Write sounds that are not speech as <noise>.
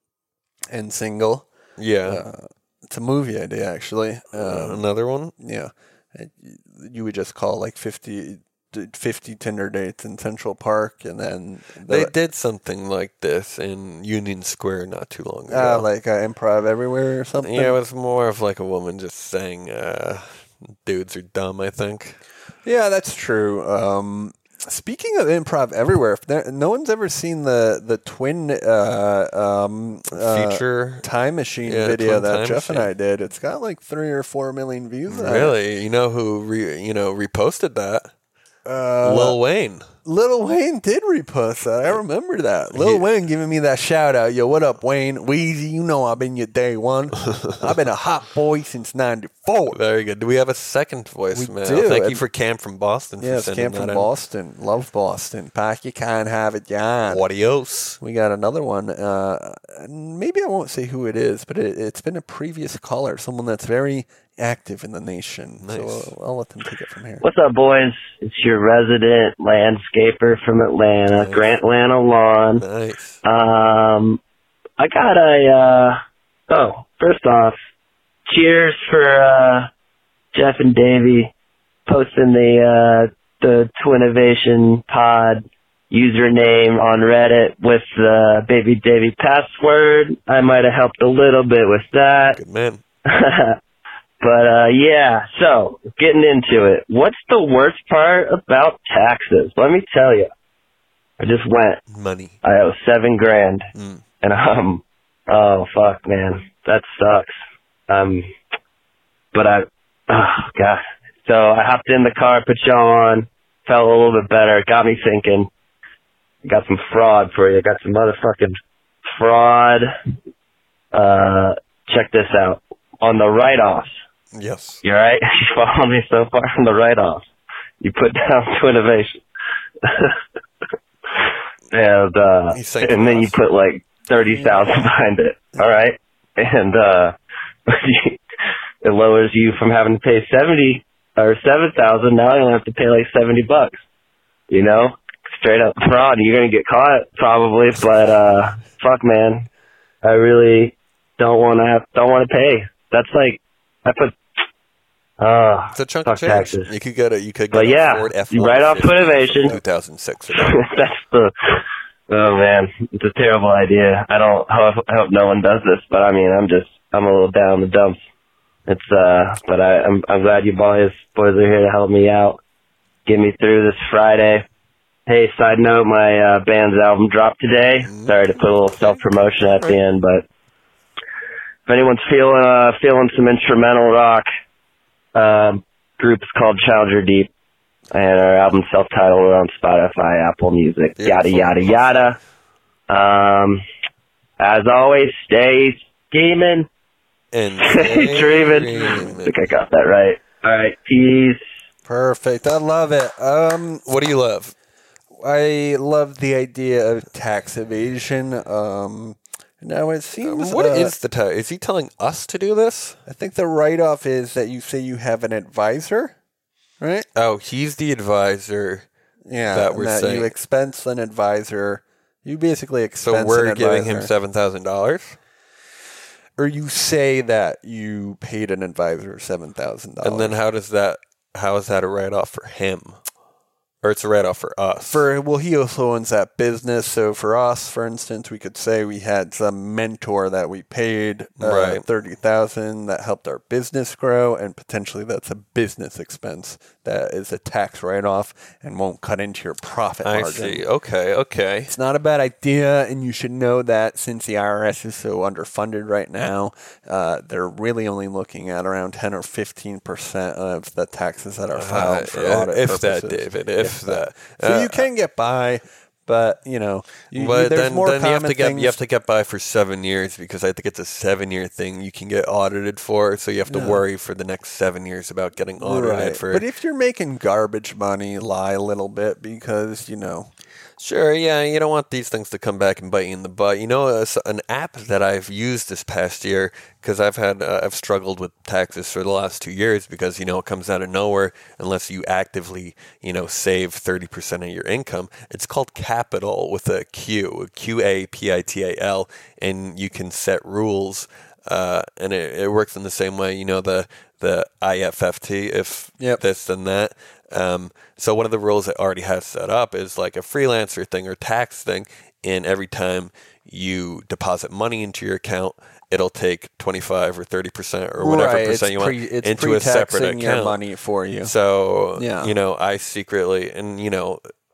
and single. uh, Yeah. It's a movie idea, actually. Uh, Um, another one? yeah. Uh, You would just call like 50, d- 50 Tinder dates in Central Park, and then They the- did something like this in Union Square not too long ago. uh, like uh, improv everywhere or something. yeah, it was more of like a woman just saying, uh, dudes are dumb, I think. Yeah, that's true. Um, speaking of improv everywhere, if there, no one's ever seen the the twin uh, um, uh, Feature. time machine Yeah, video Twin that Time Jeff and Machine. I did. It's got like three or four million views. on it. Really? You know who re- you know reposted that? Uh, Lil Wayne. Lil Wayne did repost that. I remember that. Lil Yeah. Wayne giving me that shout out. Yo, what up, Wayne? Weezy, you know I've been your <laughs> day one. I've been a hot boy since '94. Very good. Do we have a second voicemail? do. Thank you It- for Cam from Boston. for Yes, sending came from that in. Boston. Love Boston. Pack, you can't have it, John. Adios. We got another one. Uh, maybe I won't say who it is, but it, it's been a previous caller, someone that's very active in the nation. So Nice. I'll, I'll let them take it from here. What's up, boys? It's your resident landscaper from Atlanta, Nice. Grant Lana Lawn. Nice. Um, I got a, uh, oh, first off, cheers for, uh, Jeff and Davey posting the, uh, the Twinnovation pod username on Reddit with the Baby Davey password. I might have helped a little bit with that. Good man. <laughs> but uh yeah, so getting into it. What's the worst part about taxes? Let me tell you. I just went. Money. I owe Uh, seven grand, Mm. and um, oh fuck, man, that sucks. Um, but I, oh god. So I hopped in the car, put y'all on, felt a little bit better, got me thinking. Got some fraud for you. Got some motherfucking fraud. Uh, check this out on the write-offs. Yes. You alright? <laughs> You follow me so far on the write off. You put down <laughs> to innovation. and uh He's saying and then you for put like thirty thousand behind it. Alright? And uh <laughs> it lowers you from having to pay seventy or seven thousand, now you only have to pay like seventy bucks. You know? Straight up fraud. You're gonna get caught probably, but uh fuck man. I really don't wanna have don't wanna pay. That's like I put uh <laughs> It's a chunk Fuck of change. taxes. You could get a you could get But a yeah, Ford F you write off Innovation. two thousand six. <laughs> that's the oh man, it's a terrible idea. I don't I hope, I hope no one does this, but I mean, I'm just I'm a little down in the dumps. It's uh, but I I'm, I'm glad you boys boys are here to help me out, get me through this Friday. Hey, side note, my uh, band's album dropped today. Sorry to put a little self promotion at the end, but if anyone's feeling uh, feeling some instrumental rock, um, group is called Challenger Deep. And our album self-titled we're on Spotify, Apple Music, yada yada Beautiful. yada. Um, as always, stay scheming, And stay dreaming. I think I got that right. All right, peace. Perfect. I love it. Um, What do you love? I love the idea of tax evasion. Um, now it seems Um, What uh, is the ta- is he telling us to do this? I think the write off is that you say you have an advisor, right? Oh, he's the advisor. Yeah, That and we're you saying. expense an advisor. You basically So expense. we're an giving him advisor. seven thousand dollars. or you say that you paid an advisor seven thousand dollars, And then how does that how is that a write off for him? Or it's a write off for us. for well, he also owns that business. So for us, for instance, we could say we had some mentor that we paid uh, Right. thirty thousand that helped our business grow, and potentially that's a business expense that is a tax write off and won't cut into your profit I margin. see. Okay, okay. It's not a bad idea, and you should know that since the IRS is so underfunded right now, uh, they're really only looking at around 10 or 15% of the taxes that are filed Uh, for yeah, audit if that, purposes. David, if that. So Uh, you can get by, but, you know, you, But there's then, more then you have common to get things. you have to get by for seven years because I think it's a seven year thing you can get audited for, so you have to worry for the next seven years about getting audited Right. for But if you're making garbage money, lie a little bit because, you know, Sure, yeah, you don't want these things to come back and bite you in the butt. You know, it's an app that I've used this past year because I've had uh, I've struggled with taxes for the last two years because you know it comes out of nowhere unless you actively you know save thirty percent of your income. It's called Capital with a Q, Q A P I T A L, and you can set rules. Uh, and it, it works in the same way, you know, the the IFFT, if Yep. this then that. Um, so one of the rules I already have set up is like a freelancer thing or tax thing, and every time you deposit money into your account, it'll take twenty five or thirty percent or whatever Right, percent it's you want pre- it's into a separate pre-taxing account. your money for you. So Yeah. you know, I secretly and you know